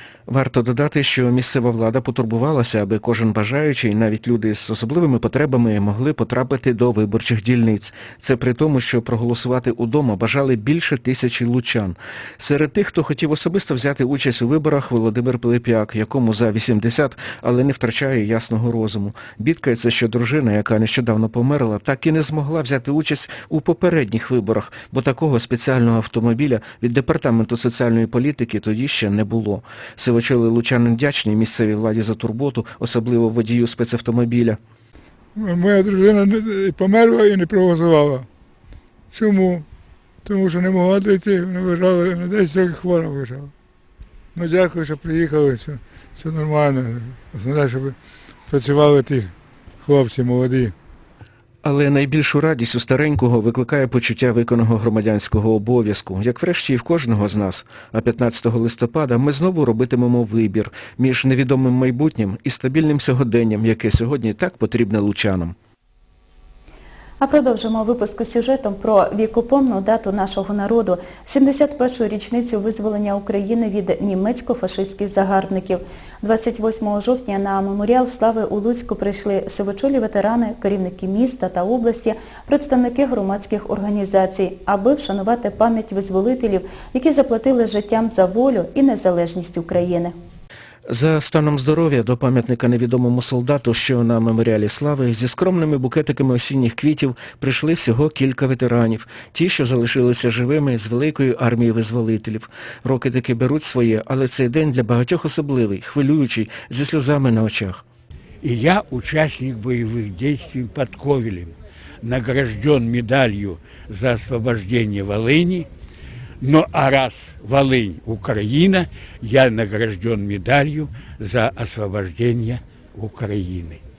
Варто додати, що місцева влада потурбувалася, аби кожен бажаючий, навіть люди з особливими потребами, могли потрапити до виборчих дільниць. Це при тому, що проголосувати удома бажали більше тисячі лучан. Серед тих, хто хотів особисто взяти участь у виборах, Володимир Пилип'як, якому за 80, але не втрачає ясного розуму. Бідкається, що дружина, яка нещодавно померла, так і не змогла взяти участь у попередніх виборах, бо такого спеціального автомобіля від Департаменту соціальної політики тоді ще не було. Сивочоли лучани вдячні місцевій владі за турботу, особливо водію спецавтомобіля. Моя дружина померла і не проголосувала. Чому? Тому що не могла дійти, вона вважала, на 10 років хвора вважала. Ну дякую, що приїхали, все, все нормально. Основне, щоб працювали ті хлопці молоді. Але найбільшу радість у старенького викликає почуття виконаного громадянського обов'язку, як врешті і в кожного з нас. А 15 листопада ми знову робитимемо вибір між невідомим майбутнім і стабільним сьогоденням, яке сьогодні так потрібне лучанам. А продовжимо випуск із сюжетом про вікопомну дату нашого народу – 71-ю річницю визволення України від німецько-фашистських загарбників. 28 жовтня на меморіал слави у Луцьку прийшли сивочолі ветерани, керівники міста та області, представники громадських організацій, аби вшанувати пам'ять визволителів, які заплатили життям за волю і незалежність України. За станом здоров'я до пам'ятника невідомому солдату, що на меморіалі слави, зі скромними букетиками осінніх квітів прийшли всього кілька ветеранів, ті, що залишилися живими з великої армії визволителів. Роки таки беруть своє, але цей день для багатьох особливий, хвилюючий, зі сльозами на очах. И я участник боевых действий под Ковелем, награжден медалью за освобождение Волыни, но а раз Волынь Украина, я награжден медалью за освобождение Украины.